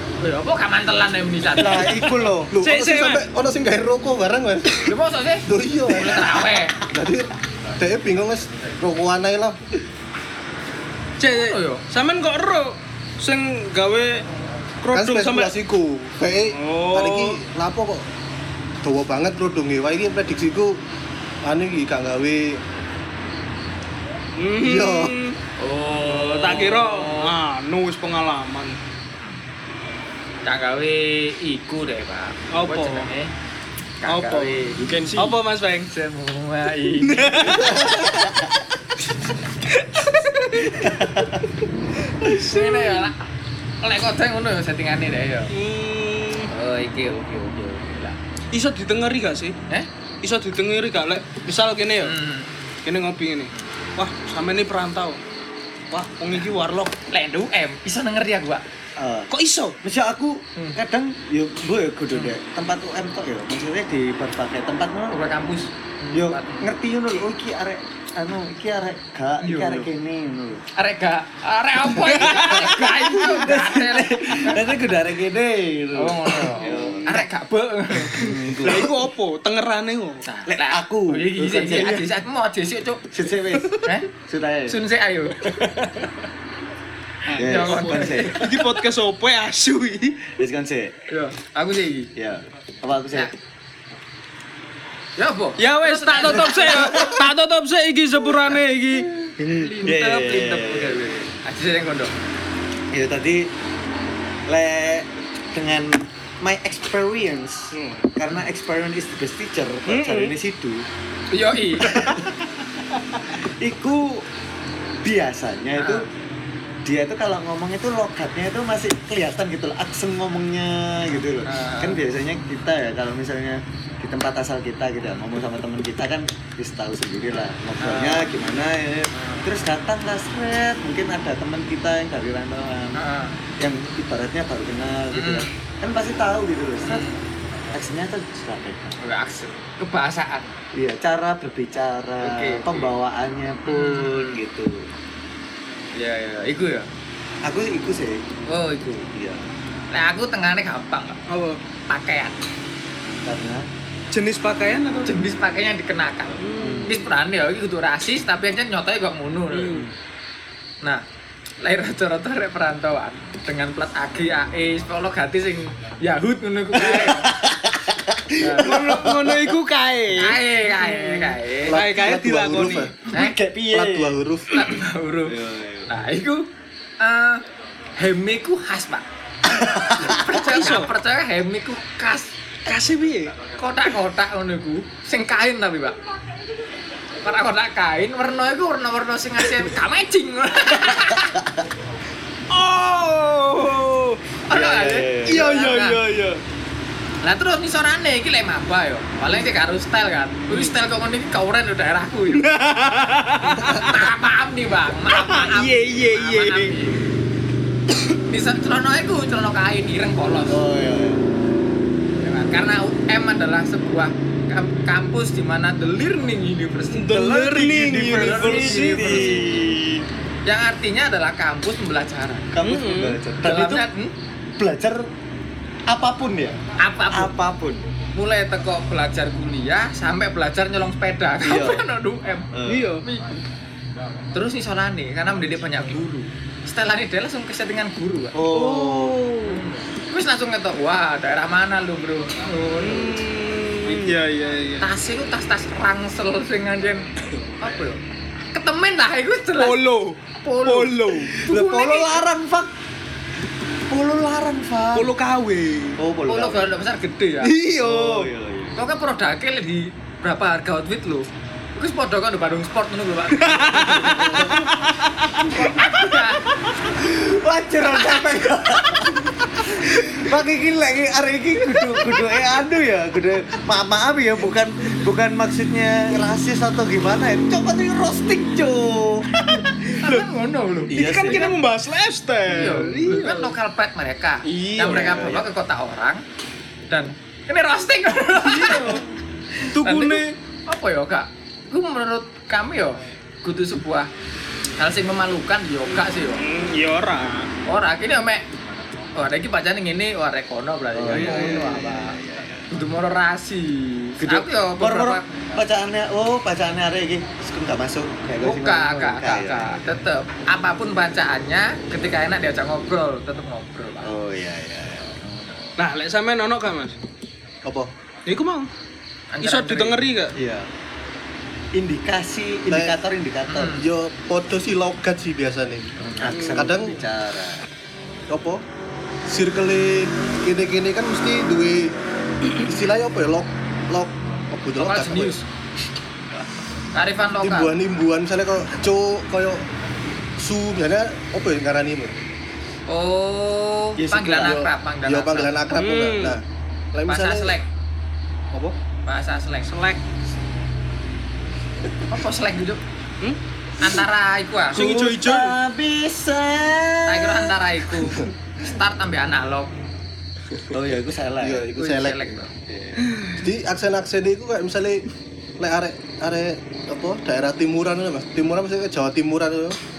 Ya apa gak mantelan ya menisan Lah iku lho. Lho, Sik, ono sik, sing sampai ono sing gawe rokok bareng Mas. lu mau sih Lho iya. boleh Mas. teraweh Jadi dhek bingung Mas, rokokan ae lah. Cek, iya. sampean kok ero sing gawe Kan kerudung sampe spekulasiku. Kayak Oh. hari iki lapo kok dawa banget kerudunge. Wah iki prediksiku anu iki gak gawe Hmm. Iya. Oh, tak kira anu wis pengalaman. Gak gawe iku deh pak Apa? jenenge Gak Apa? Mas Bang? semua ini Sini ya lah Lek kodeng ngono ya settingane deh ya Hmm. Oh iki oke oke lah Iso ditengeri gak sih? Eh? Iso ditengeri gak lek misal kene ya. Hmm. Kene ngopi ngene. Wah, sampe ini perantau. Wah, wong iki warlock. Lek ndu M bisa denger ya gua Eh, Kok iso? Misal aku Hmm. kadang yo gue kudu deh tempat UM tok ya. Maksudnya di berbagai tempat ngono Udah kampus yo ngerti ngono lho, oh iki arek anu iki arek gak iki Iya, arek iya. kene ngono lho. Arek gak Arek apa ini? Arek gak itu gatel Nanti kudu arek kene. Oh ngono Yo. Arek gak be Lah iku opo? Tengerane kok. Lek aku, Iki bukan sik saya. aja sik mau aja sik cuk sik wis. Eh? Sudah ya. Sun ayo Yes, kon sik. Iki podcast opo ya asu iki? Wis kon sik. Yo aku sih iki Ya. Apa aku sik? Ya. Ya apa? Ya wes tak tutup sih. Tak tutup sih iki sepurane iki. Lintep Iya, iya, lintep iya, iya. sih yang kondo Ya tadi le dengan my experience karena experience is the best teacher Mm-mm. mm ini situ Yo i iku biasanya itu Ah. Dia itu kalau ngomong itu logatnya itu masih kelihatan gitu loh aksen ngomongnya gitu loh Ah. kan biasanya kita ya kalau misalnya di tempat asal kita gitu ya, ngomong sama teman kita kan bisa tahu sendiri lah ngobrolnya Ah. gimana ya terus datang lah seret mungkin ada teman kita yang dari rantauan Heeh. yang ibaratnya baru kenal gitu Mm. ya kan pasti tahu gitu loh seret aksennya tuh beda Udah aksen Kebahasaan iya cara berbicara oke. pembawaannya pun gitu Iya iya Iku ya aku ikut sih Oh iku iya Nah, aku tengahnya gampang kok. Apa? Pakaian. Karena Jenis pakaian atau Jenis pakaian yang dikenakan. Hmm. Ini berani ya, ini kudu rasis tapi aja nyotanya kok ngono. Hmm. Nah, lahir rata-rata rek perantauan dengan plat AG, AE, kalau ganti sing Yahud ngono iku kae. Ngono ngono iku kae. Kae, kae, kae. Kae kae Plat dua huruf, dilakoni. ya? Eh, kayak piye? Plat dua huruf. plat huruf. Nah, iku eh hemiku khas, Pak. percaya percaya hemiku khas. Kasih piye? Kotak-kotak ngono iku sing kain tapi, Pak. Kotak-kotak kain, warna iku warna-warna sing ngasih kamecing. Oh. Ono Iya. Iya iya iya iya. Lah terus nisorane iki lek maba yo. Paling iki karo style kan. Kuwi style kok ngene iki kauren di daerahku yo. maaf, maaf nih, Bang. Maaf, maaf. Iya, iya, Maaf, iya. maaf nih. Bisa celana iku celana kain ireng polos. Oh iya. iya. Ya? Karena UM adalah sebuah kam- kampus di mana the learning university. The Learning University. Yang artinya adalah kampus pembelajaran. Kamu Hmm. belajar. Dan itu hmm, belajar apa pun ya. apa pun. Apa pun. Mulai teko belajar kuliah sampai belajar nyolong sepeda. Iya. Kabeh ono UM. Iya. Terus nih solane karena mendidik banyak guru. Setelah ini dia langsung kesettingan guru. Pak. Oh. Terus langsung ngetok, wah daerah mana lu bro? Hmm, Iya iya iya. Tas itu tas-tas rangsel sing anjen apa ya? Ketemen lah itu jelas. Polo. Polo. Polo. Polo larang, Fak. Polo larang, Fak. Polo KW. Oh, polo. Polo besar gede ya. Iya. Oh, iya iya. Kok kan produknya di berapa harga outfit lo? Sepeda kan di Bandung Sport ngono lho, Pak. Wajar sampai. Pak iki lagi arek iki kudu kudu eh anu ya, kudu maaf maaf ya bukan bukan maksudnya rasis atau gimana ya. Coba tuh roasting, Cuk. Kan ngono lho. Ini kan sih. kita membahas Iya, lifestyle. itu kan lokal pride mereka. Iya, yang mereka iya, bawa iya. ke kota orang dan ini roasting. Iya. Tukune apa ya, Kak? Ku menurut kami ya kudu sebuah hal sing memalukan ya gak sih ya. Hmm, ya ora. Ora kene mek ada iki pacane ngene, wah rekono berarti. Oh, iya, iya, iya, apa. Kudu moro rasi. Kudu Aku ya mor mor beberapa bacaannya oh bacaannya arek iki sekun gak masuk. Buka, kak, kak, ya. kak. Tetep apa pun bacaannya, ketika enak diajak ngobrol, tetep ngobrol, Pak. Oh iya iya. iya. Nah, lek sampean ono gak, Mas? Apa? Iku mau. Antara Iso ditengeri gak? Iya. Indikasi, indikator indikator. Hmm. Yo podo sih logat sih biasa nih. Aksen Kadang- bicara. Apa? Circle kene-kene kan mesti duwe istilahnya apa ya? Log log apa itu Lokal logat apa ya? jenius. Karifan lokal. Imbuhan-imbuhan misalnya kok co koyo su misalnya apa ya ngarani mu? Oh, Ya, panggilan akrab, panggilan Yo akrab. panggilan akrab Hmm. Nah, lain Bahasa misalnya selek, apa? bahasa selek. Selek. Apa selek gitu? Hmm? Antara iku ah. Sing ijo-ijo. Bisa. Tak kira antara iku. Start ambil analog. Oh iya, itu salah. Iya, ya. iku selek. Jadi aksen-aksen itu kayak misalnya lek arek arek apa daerah timuran itu Mas. Timuran misalnya Jawa Timuran itu.